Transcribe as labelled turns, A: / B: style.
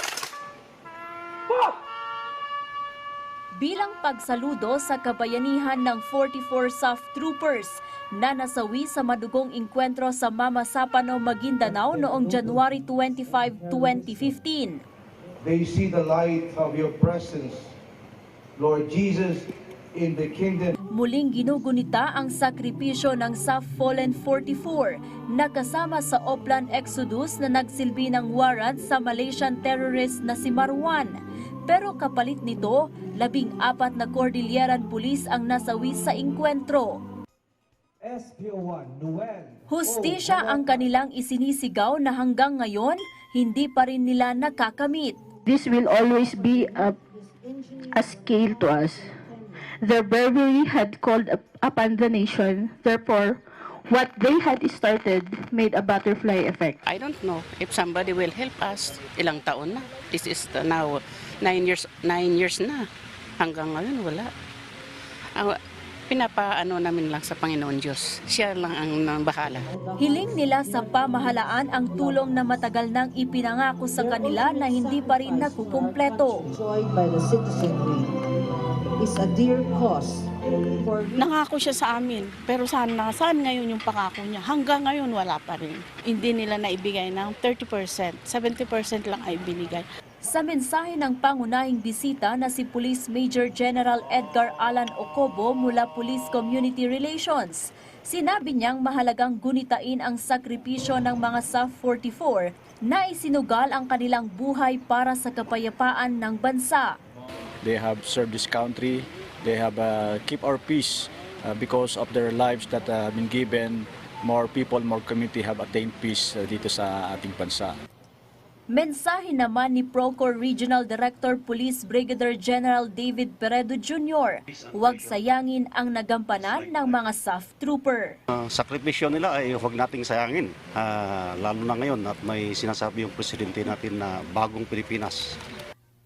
A: Bilang pagsaludo sa kabayanihan ng 44 SAF troopers na nasawi sa madugong inkwentro sa Mamasapano, Maguindanao noong January 25, 2015.
B: They see the light of your presence, Lord Jesus, in the kingdom.
A: Muling ginugunita ang sakripisyo ng SAF Fallen 44 na kasama sa Oplan Exodus na nagsilbi ng warrant sa Malaysian terrorist na si Marwan. Pero kapalit nito, labing apat na Cordilleran Police ang nasawi sa inkwentro.
C: SPO1 Noel.
A: Hustisya ang kanilang isinisigaw na hanggang ngayon, hindi pa rin nila nakakamit.
D: this will always be a, a scale to us. Their bravery had called up- upon the nation. Therefore, what they had started made a butterfly effect.
E: I don't know if somebody will help us. Ilang taon na. This is the now nine years nine years na. Hanggang ngayon wala. Ang pinapaano namin lang sa Panginoon Diyos. Siya lang ang nang bahala.
A: Hiling nila sa pamahalaan ang tulong na matagal nang ipinangako sa kanila na hindi pa rin nakukumpleto.
F: Is a dear cause for
G: Nangako siya sa amin, pero saan na, saan ngayon yung pangako niya? Hanggang ngayon wala pa rin. Hindi nila naibigay ng 30%, 70% lang ay binigay.
A: Sa mensahe ng pangunahing bisita na si Police Major General Edgar Alan Ocobo mula Police Community Relations, sinabi niyang mahalagang gunitain ang sakripisyo ng mga SAF 44 na isinugal ang kanilang buhay para sa kapayapaan ng bansa.
H: They have served this country. They have uh, keep our peace uh, because of their lives that uh, have been given. More people, more community have attained peace uh, dito sa ating bansa.
A: Mensahe naman ni Procor Regional Director Police Brigadier General David Peredo Jr. Huwag sayangin ang nagampanan ng mga SAF trooper.
I: Uh, sakripisyo nila ay huwag nating sayangin. Ah, lalo na ngayon at may sinasabi yung presidente natin na bagong Pilipinas.